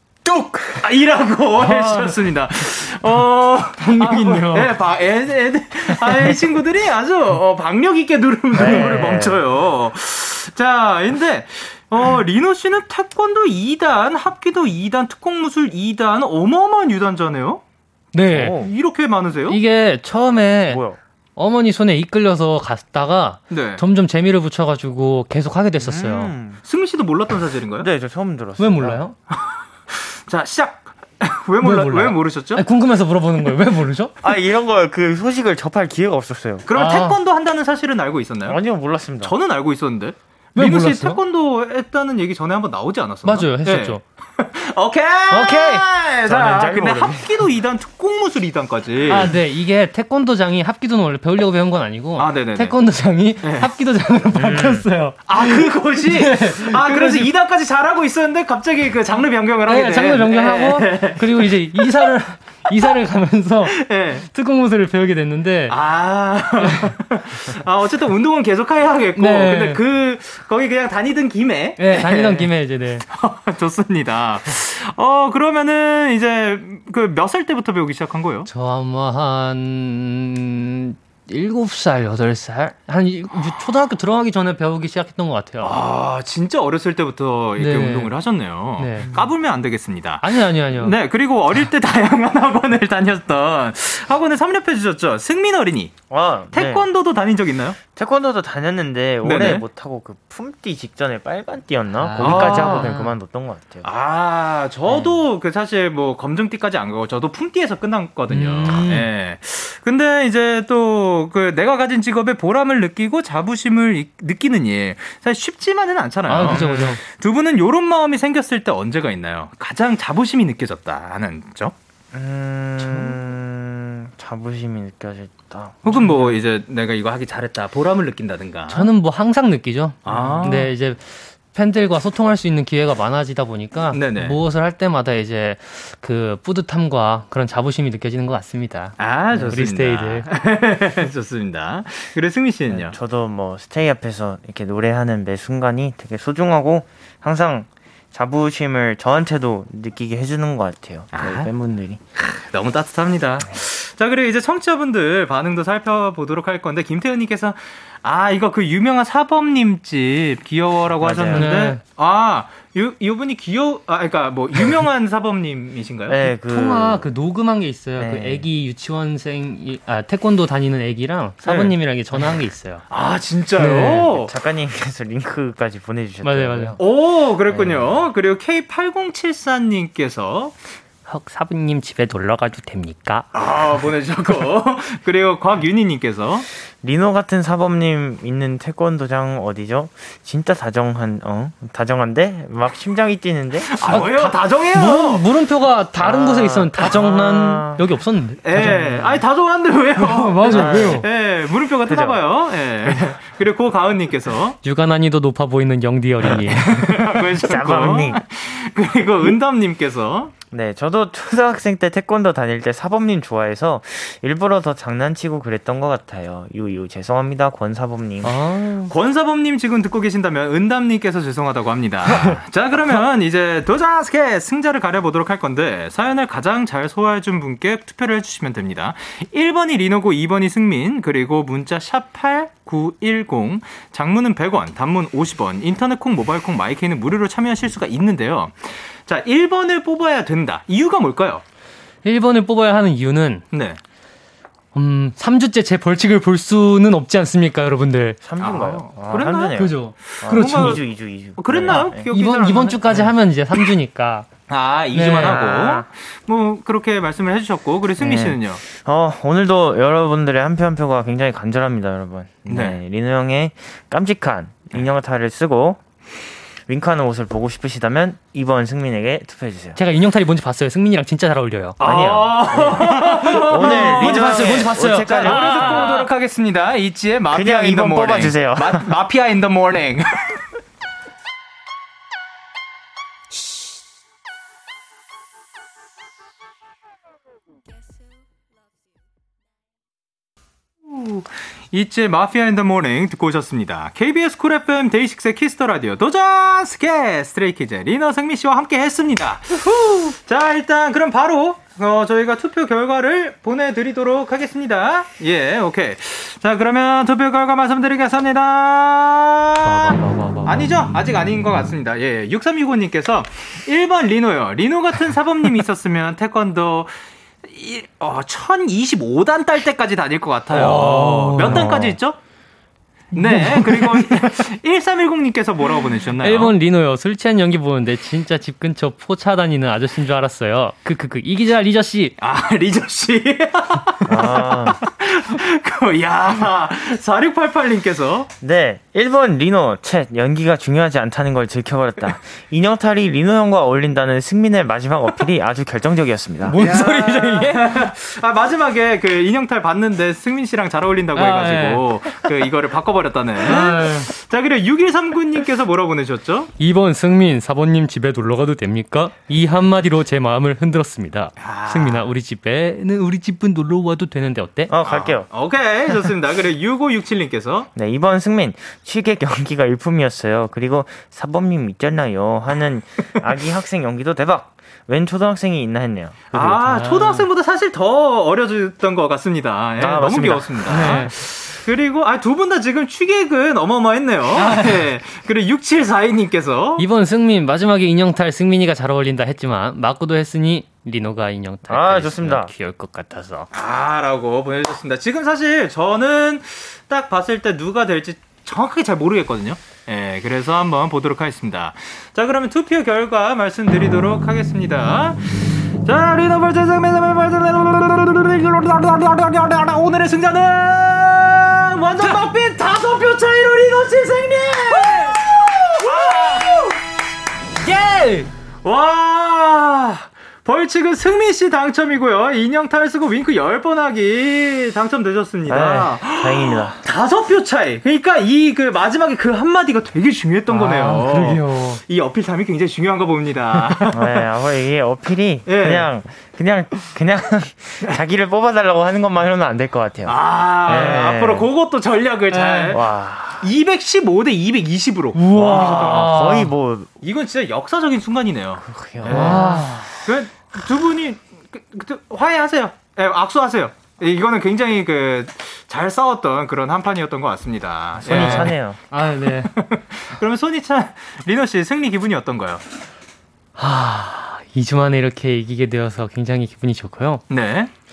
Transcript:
뚝! 아, 이라고 해주셨습니다. 어, 박력 있네요. 네, 바, 애, 애, 아, 이 친구들이 아주, 어, 박력 있게 누르, 누르를 멈춰요. 자, 근데, 어, 리노 씨는 태권도 2단, 합기도 2단, 특공무술 2단, 어마어마한 유단자네요? 네. 이렇게 많으세요? 이게 처음에 뭐야? 어머니 손에 이끌려서 갔다가 네. 점점 재미를 붙여가지고 계속 하게 됐었어요. 음. 승민 씨도 몰랐던 사실인가요? 네, 저 처음 들었어요. 왜 몰라요? 자, 시작! 왜 몰라, 왜, 몰라요? 모르셨죠? 아니, 궁금해서 물어보는 거예요. 왜 모르죠? 아, 이런 걸 그 소식을 접할 기회가 없었어요. 그러면 아. 태권도 한다는 사실은 알고 있었나요? 아니요, 몰랐습니다. 저는 알고 있었는데. 왜 민우 씨? 태권도 했다는 얘기 전에 한번 나오지 않았었나? 맞아요, 했었죠. 오케이! 오케이! 자, 근데 모르겠네. 합기도 2단, 특공무술 2단까지. 아, 네. 이게 태권도장이 합기도는 원래 배우려고 배운 건 아니고 아, 네네네. 태권도장이 합기도장으로 바뀌었어요. 아, 그것이? 네. 아, 그래서 2단까지 잘하고 있었는데 갑자기 그 장르 변경을 하게 네, 돼. 장르 변경하고 네. 그리고 이제 이사를 이사를 가면서 네. 특공 무술을 배우게 됐는데 아, 아 어쨌든 운동은 계속 해야겠고, 네. 근데 그 거기 그냥 다니던 김에, 네, 다니던 김에 이제 네. 좋습니다. 어 그러면은 이제 그 몇 살 때부터 배우기 시작한 거예요? 저 아마 한 7살, 8살? 한 이- 초등학교 들어가기 전에 배우기 시작했던 것 같아요. 아 진짜 어렸을 때부터 이렇게 네. 운동을 하셨네요. 네. 까불면 안 되겠습니다. 아니요, 아니요, 아니요. 네, 그리고 어릴 때 다양한 학원을 다녔던 학원에 섭렵해 주셨죠. 승민 어린이. 아, 네. 태권도도 다닌 적 있나요? 태권도도 다녔는데 오래 네네. 못하고 그 품띠 직전에 빨간 띠였나? 아. 거기까지 아. 하고 그냥 그만뒀던 것 같아요. 아, 저도 그 사실 뭐 검정띠까지 안 가고 저도 품띠에서 끝났거든요. 음. 예. 근데 이제 또그 내가 가진 직업에 보람을 느끼고 자부심을 이- 느끼는 일 사실 쉽지만은 않잖아요. 아, 그죠, 그죠. 두 분은 이런 마음이 생겼을 때 언제가 있나요? 가장 자부심이 느껴졌다 하는 점? 음, 자부심이 느껴졌다. 혹은 뭐 이제 내가 이거 하기 잘했다 보람을 느낀다든가. 저는 뭐 항상 느끼죠. 아. 근데 이제 팬들과 소통할 수 있는 기회가 많아지다 보니까 네네. 무엇을 할 때마다 이제 그 뿌듯함과 그런 자부심이 느껴지는 것 같습니다. 아 우리 좋습니다. 스테이들. 좋습니다. 그래 승미 씨는요? 저도 뭐 스테이 앞에서 이렇게 노래하는 매 순간이 되게 소중하고 항상 자부심을 저한테도 느끼게 해주는 것 같아요. 저희 아. 팬분들이. 너무 따뜻합니다. 자, 그리고 이제 청취자분들 반응도 살펴보도록 할 건데, 김태현님께서, 아, 이거 그 유명한 사범님 집 귀여워라고 맞아요. 하셨는데, 네. 아, 요, 이분이 귀여워, 아, 그러니까 뭐, 유명한 사범님이신가요? 네, 그 통화 그 녹음한 게 있어요. 네. 그 애기 유치원생 이- 아 태권도 다니는 애기랑 사부님이랑 이게 전화한 게 있어요. 아, 진짜요? 작가님께서 링크까지 보내 주셨어요. 맞아요, 맞아요. 오, 그랬군요. 그리고 K8074 님께서, 헉 사부님 집에 놀러 가도 됩니까? 아, 보내주셨고, 그리고 곽윤희님께서, 리노 같은 사범님 있는 태권도장 어디죠? 진짜 다정한 어 다정한데 막 심장이 뛰는데. 아, 왜요? 다 다정해요! 물음, 물음표가 다른 아. 곳에 있었는데 다정한 아. 여기 없었는데. 예, 아니, 다정한데 왜요? 맞아, 왜요? 예, 물음표가 뜨나봐요. 예. 그리고 고가은님께서, 육아 난이도 높아 보이는 영디 어린이. 사범님. 그리고 은담님께서 네, 저도 초등학생 때 태권도 다닐 때 사범님 좋아해서 일부러 더 장난치고 그랬던 것 같아요. 유유 죄송합니다, 권사범님. 아, 권사범님 지금 듣고 계신다면 은담님께서 죄송하다고 합니다. 자 그러면 이제 도자스케 승자를 가려보도록 할 건데 사연을 가장 잘 소화해준 분께 투표를 해주시면 됩니다. 1번이 리노고 2번이 승민 그리고 문자 샵 8910 장문은 100원 단문 50원 인터넷 콩 모바일 콩 마이케이는 무료로 참여하실 수가 있는데요. 자 1번을 뽑아야 된다. 이유가 뭘까요? 1번을 뽑아야 하는 이유는 네. 음, 3주째 제 벌칙을 볼 수는 없지 않습니까, 여러분들? 3주인가요? 아, 그랬나요? 그죠? 아, 그렇죠. 뭔가- 2주, 2주, 2주. 어, 그랬나요? 네. 이번 이번. 주까지 하면 이제 3주니까. 아, 2주만 네. 하고. 뭐, 그렇게 말씀을 해주셨고. 그리고 승민 네. 씨는요? 어, 오늘도 여러분들의 한 표 한 표가 굉장히 간절합니다, 여러분. 네. 네. 리노 형의 깜찍한 인형탈을 쓰고 윙크하는 옷을 보고 싶으시다면 2번 승민에게 투표해 주세요. 제가 인형탈이 뭔지 봤어요. 승민이랑 진짜 잘 어울려요. 아니야. 오늘 뭔지 리노 봤어요, 형의 뭔지 봤어요. 옷 색깔이 자, 노래 듣고 아. 오도록 하겠습니다. 이지의 마피아 그냥 인더 이번 모닝. 뽑아 주세요. 마, 마피아 인더 모닝. 이지의 마피아 인 더 모닝 듣고 오셨습니다. KBS 쿨 FM 데이식스의 키스터 라디오 도전 스케 스트레이키즈 리너 승미 씨와 함께 했습니다. 자, 일단 그럼 바로 어, 저희가 투표 결과를 보내드리도록 하겠습니다. 예, 오케이. 자, 그러면 투표 결과 말씀드리겠습니다. 아니죠? 아직 아닌 것 같습니다. 예, 6365님께서 1번 리노요. 리노 같은 사범님이 있었으면 태권도 이- 어, 1025단 딸 때까지 다닐 것 같아요. 몇 단까지 있죠? 네, 그리고 1310님께서 뭐라고 보내주셨나요? 1번 리노요. 술 취한 연기 보는데 진짜 집 근처 포차 다니는 아저씨인 줄 알았어요. 그, 그, 그, 이 기자, 리저 씨. 아, 리저씨. 아, 그, 야 4688님께서 네, 1번 리노, 챗, 연기가 중요하지 않다는 걸 들켜버렸다. 인형탈이 리노 형과 어울린다는 승민의 마지막 어필이 아주 결정적이었습니다. 뭔 소리죠, 이게? 아, 마지막에 그 인형탈 봤는데 승민 씨랑 잘 어울린다고 아, 해가지고 그 이거를 바꿔 버렸다는. 자, 그리고 6139님께서 뭐라고 보내셨죠? 2번 승민, 사모님 집에 놀러 가도 됩니까? 이 한마디로 제 마음을 흔들었습니다. 아. 승민아, 우리 집에는 우리 집은 놀러 와도 되는데 어때? 어, 갈게요. 오케이, 좋습니다. 그리고 6567님께서 네, 이번 승민, 취객 연기가 일품이었어요. 그리고 사범님 있잖아요. 하는 아기 학생 연기도 대박. 웬 초등학생이 있나 했네요. 아, 초등학생보다 사실 더 어려졌던 것 같습니다. 예, 아, 너무 맞습니다. 귀여웠습니다. 네. 그리고 아, 두 분 다 지금 취객은 어마어마했네요. 네. 그리고 6742님께서 2번 승민, 마지막에 인형탈 승민이가 잘 어울린다 했지만, 맞고도 했으니, 리노가 인형 탈. 아, 했으면 좋습니다. 귀여울 것 같아서. 아, 라고 보내주셨습니다. 지금 사실 저는 딱 봤을 때 누가 될지 정확하게 잘 모르겠거든요. 예, 그래서 한번 보도록 하겠습니다. 자, 그러면 투표 결과 말씀드리도록 하겠습니다. 자, 리노벌 재생매매벌 오늘의 승자는 예! 와! 벌칙은 승민 씨 당첨이고요. 인형 탈수고 윙크 10번 하기 당첨되셨습니다. 아, 다행입니다. 다섯 표 차이. 그러니까 이 그 마지막에 그 한마디가 되게 중요했던 거네요. 그러게요. 이 어필함이 굉장히 중요한가 봅니다. 네, 아마 이게 어필이 예. 그냥 그냥 그냥 자기를 뽑아달라고 하는 것만으로는 안 될 것 같아요. 아, 네. 앞으로 그것도 전략을 잘. 와, 215대 220으로. 와, 거의 뭐 이건 진짜 역사적인 순간이네요. 와. 그 두 분이 그, 그, 화해하세요. 예, 악수하세요. 예, 이거는 굉장히 그 잘 싸웠던 그런 한 판이었던 것 같습니다. 손이 예. 차네요. 아, 네. 그러면 손이 찬 리노 씨 승리 기분이 어떤가요? 하, 2주 만에 이렇게 이기게 되어서 굉장히 기분이 좋고요. 네.